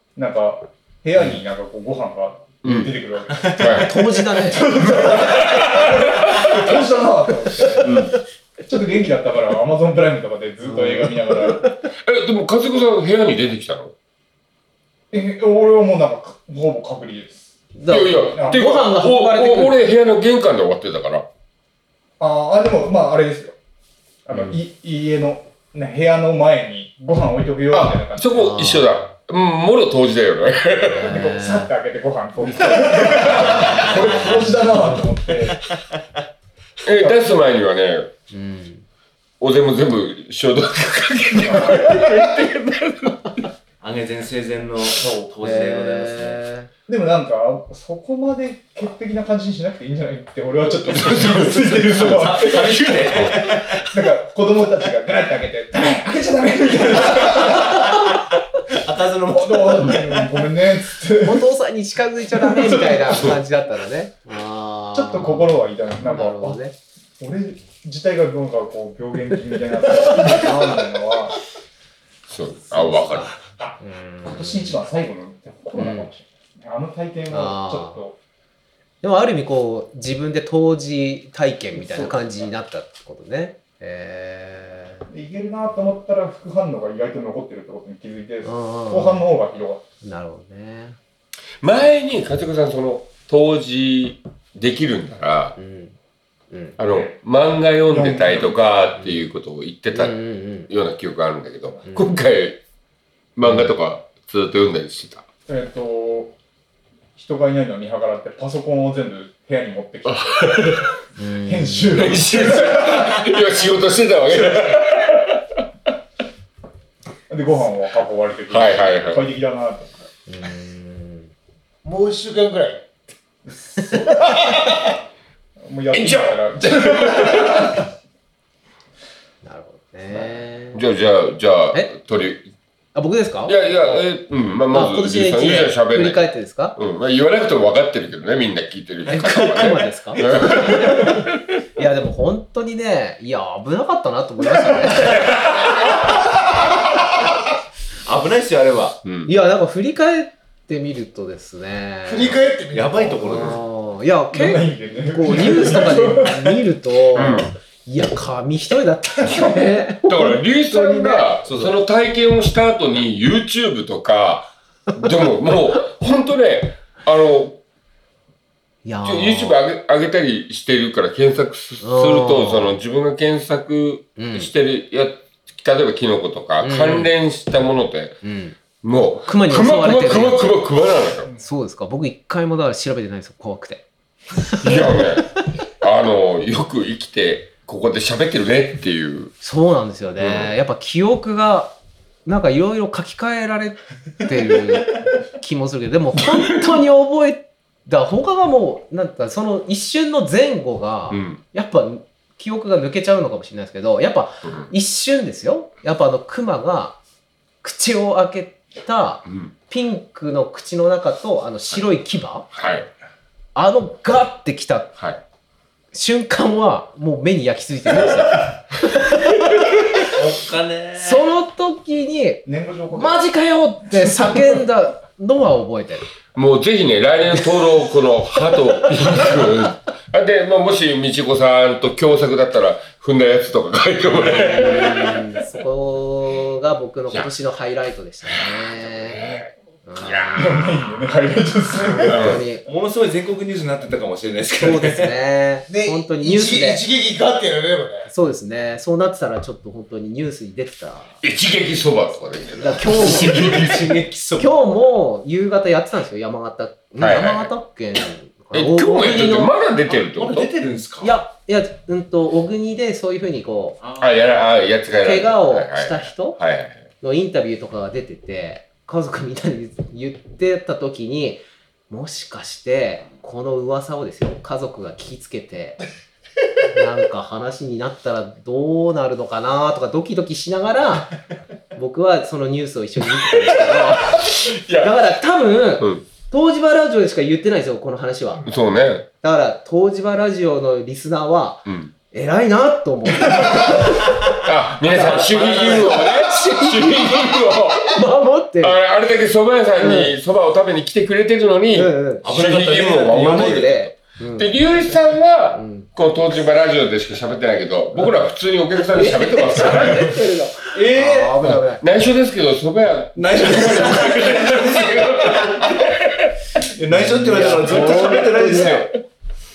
なんか部屋になんかこうご飯がうん出てくるわけです、はい当時だねどうしたなと思ってちょっと元気だったからアマゾンプライムとかでずっと映画見ながら、え、でも、かずこさん部屋に出てきたのえ俺はもうなんかほぼ隔離ですいだやいや、てかご飯が運ばれてくるおお俺、部屋の玄関で終わってたから。あーあでもまああれですよあの、うんい家の、ね、部屋の前にご飯置いとくよみたいなあ感、じそこ一緒だ。うん、もろ当時だ よね。でこうさって開けてご飯こうこれ掃除だなと思ってえ、出す前にはね、うんお膳も全部消毒かけて。上げ前生前の当時でございますね。へでもなんか、そこまで潔癖な感じにしなくていいんじゃないって、俺はちょっと、ついてる のは、なんか子供たちがガラッて開け て、ダメ開けちゃダメみたいな。開かずの子供がごめんね、つって。ーお父さんに近づいちゃダメみたいな感じだったのねあちーょっと心は痛い。なんか、なるほどあね俺自体がなんかこう、病原菌みたいな、なんだのは、そう。あ、わかる。うん今年一番最後のコロナかもしれない。あの体験はちょっと、でもある意味こう自分で当時体験みたいな感じになったってことねへえでいけるなと思ったら副反応が意外と残ってるってことに気づいて、後半後の方が広がっなるほどね前に、かずこさん、その、当時できるんなら、うんうんあの、漫画読んでたりとかっていうことを言ってたうんうよんうな記憶があるんだけどうん、今回、漫画とかずっと読んだりしてた。 えっ、と、人がいないのを見計らって、パソコンを全部部屋に持ってきて、うん編集。練習する今仕事してたわけ だで、ご飯を運ばれてくる。はいはいはい快適だなと。うんもう一週間ぐらい。もうやってみたら、なるほどねじゃあ、じゃあ、じゃあえ、取り、あ僕ですかいやいや、え、うん、まあ、あまず、今年ゆうのさん一ゆう年さん喋振んりない。返ってですかうん、まあ、言わなくても分かってるけどね、みんな聞いてるえ人今 ですかいやでも本当にねいや危なかったなと思いましたね危ないっすよ、あれは。うんい。やなんか振り返ってみるとですね振り返ってみるやばいところです。あーいやいろんな結意味でね。構ニュースとかで見ると、うんいや、紙一重だったんですね。だから、リュウさんが、そそうそうの体験をした後に YouTube とか、でももう、ほんとね、あの、いやー YouTube 上げ上げたりしてるから検索すするあーと、その自分が検索うんしてるや、例えばキノコとかう、ん関連したもので、うん。もう、熊に襲熊、われ熊、てる。熊、熊、熊な のよ。そうですか。僕一回もだから調べてないですよ。怖くて。いやね、あの、よく生きて、ここで喋ってるねっていう。そうなんですよね。やっぱ記憶が、なんかいろいろ書き換えられて る気もするけど、でも本当に覚えた、他がもう、なんかその一瞬の前後が、うん。やっぱ記憶が抜けちゃうのかもしれないですけど、やっぱうん一瞬ですよ。やっぱあの熊が口を開けたうん。ピンクの口の中とあの白い牙、はい。あのガッてきたはい。瞬間はもう目に焼き付いてるんですよ。おっかねーその時に、年賀状こマジかよって叫んだのは覚えてる。もうぜひね、来年の登録、この、ハト、ピンク。で、まあ、もし、みちこさんと共作だったら、踏んだやつとか書いてもらえる。そこが僕の今年のハイライトでしたね。うんいや本当に。ものすごい全国ニュースになってたかもしれないですけどそう ですね。で、本当にニュースで。一撃一撃ガッてやられればね。そうですね。そうなってたらちょっと本当にニュースに出てた。だかー一撃そばとかできてる。ら今日も、一撃そ今日も夕方やってたんですよ。山形、はいはい山形県かな。え、今日もやっ大てて、国のまだ出てるってこまだ出とてるんですかいや、いや、うんと、小国でそういうふうにこう、あ、やら、あ、やっつがやられ怪る我をはいはいした人、はいはい。のインタビューとかが出てて家族みんなに言ってた時にもしかしてこの噂をですよ家族が聞きつけてなんか話になったらどうなるのかなとかドキドキしながら僕はそのニュースを一緒に見てたんですけどいやだから多う分ん東芝ラジオでしか言ってないですよこの話はそうね。だから東芝ラジオのリスナーはうん。偉いなと思 ってあ、皆 さん、守秘義務をね。守秘義務を。守ってるあれあれだけ蕎麦屋さんに蕎麦を食べに来てくれてるのに、う守んうん秘義務を守ってる。で、うんで、龍一さんは、うんこの東芝ラジオでしか喋ってないけど、僕らは普通にお客さんに喋ってますから ね。えあー危ない危ない内緒ですけど、蕎麦屋、ー、内緒 いや内緒って言われたからずっと喋ってないですよ